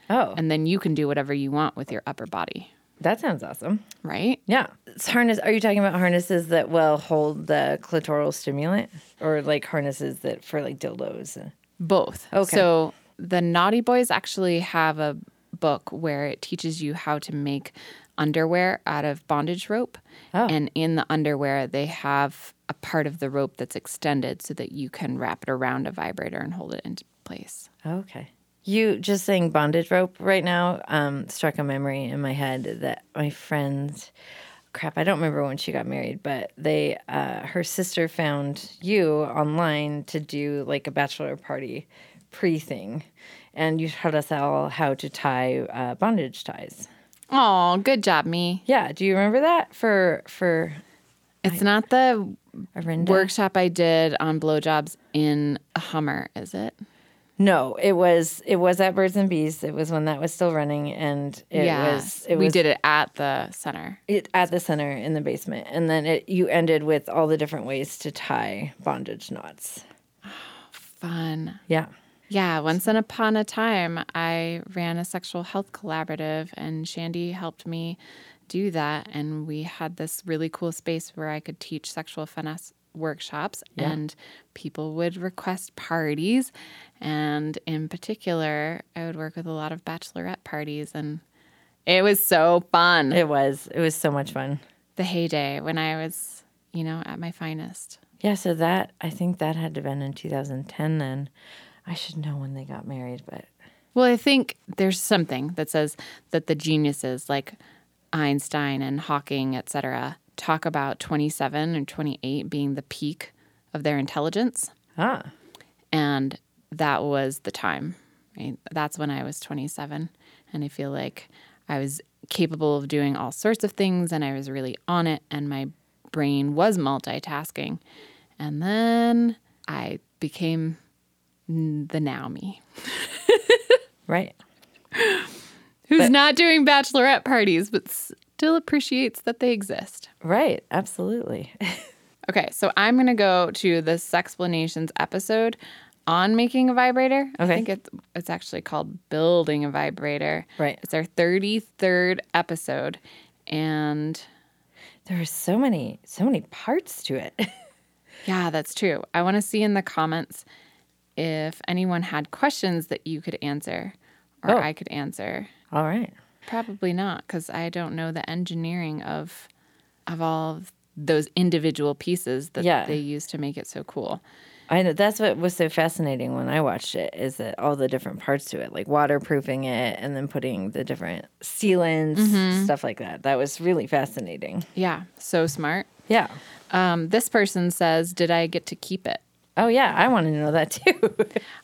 Oh. And then you can do whatever you want with your upper body, that sounds awesome. right? Yeah. It's harness. Are you talking about harnesses that will hold the clitoral stimulant or like harnesses that for like dildos? Both. Okay. So the Naughty Boys actually have a book where it teaches you how to make underwear out of bondage rope. Oh. And in the underwear, they have a part of the rope that's extended so that you can wrap it around a vibrator and hold it into place. Okay. You just saying bondage rope right now um, struck a memory in my head that my friend, crap, I don't remember when she got married, but they, uh, her sister found you online to do like a bachelor party pre thing. And you taught us all how to tie uh, bondage ties. Oh, good job, me. Yeah. Do you remember that for, for, It's not the Arinda? workshop I did on blowjobs in a Hummer, is it? No, it was it was at Birds and Bees. It was when that was still running, and it was it we was did it at the center. it at the center in the basement, and then it you ended with all the different ways to tie bondage knots. Fun. Yeah. Yeah, once and upon a time, I ran a sexual health collaborative, and Shandy helped me do that. And we had this really cool space where I could teach sexual finesse workshops, and people would request parties. And in particular, I would work with a lot of bachelorette parties, and it was so fun. It was it was so much fun. the heyday when I was, you know, at my finest. Yeah, so that I think that had to have been in 2010 then. I should know when they got married, but Well, I think there's something that says that the geniuses like Einstein and Hawking, et cetera, talk about 27 and 28 being the peak of their intelligence. ah, And that was the time, right? That's when I was 27. And I feel like I was capable of doing all sorts of things and I was really on it and my brain was multitasking. And then I became the now me. right. who's not doing bachelorette parties but still appreciates that they exist. Right, absolutely. Okay, so I'm gonna go to the Sexplanations episode on making a vibrator. Okay. I think it's it's actually called building a vibrator. Right. It's our 33rd episode, and there are so many so many parts to it. yeah, that's true. I want to see in the comments if anyone had questions that you could answer or Oh. I could answer. All right. Probably not, because I don't know the engineering of of all of those individual pieces that Yeah. they use to make it so cool. I know that's what was so fascinating when I watched it is that all the different parts to it, like waterproofing it and then putting the different sealants, stuff like that. That was really fascinating. Yeah, so smart. Yeah. Um, this person says, "Did I get to keep it?" Oh yeah, I want to know that too.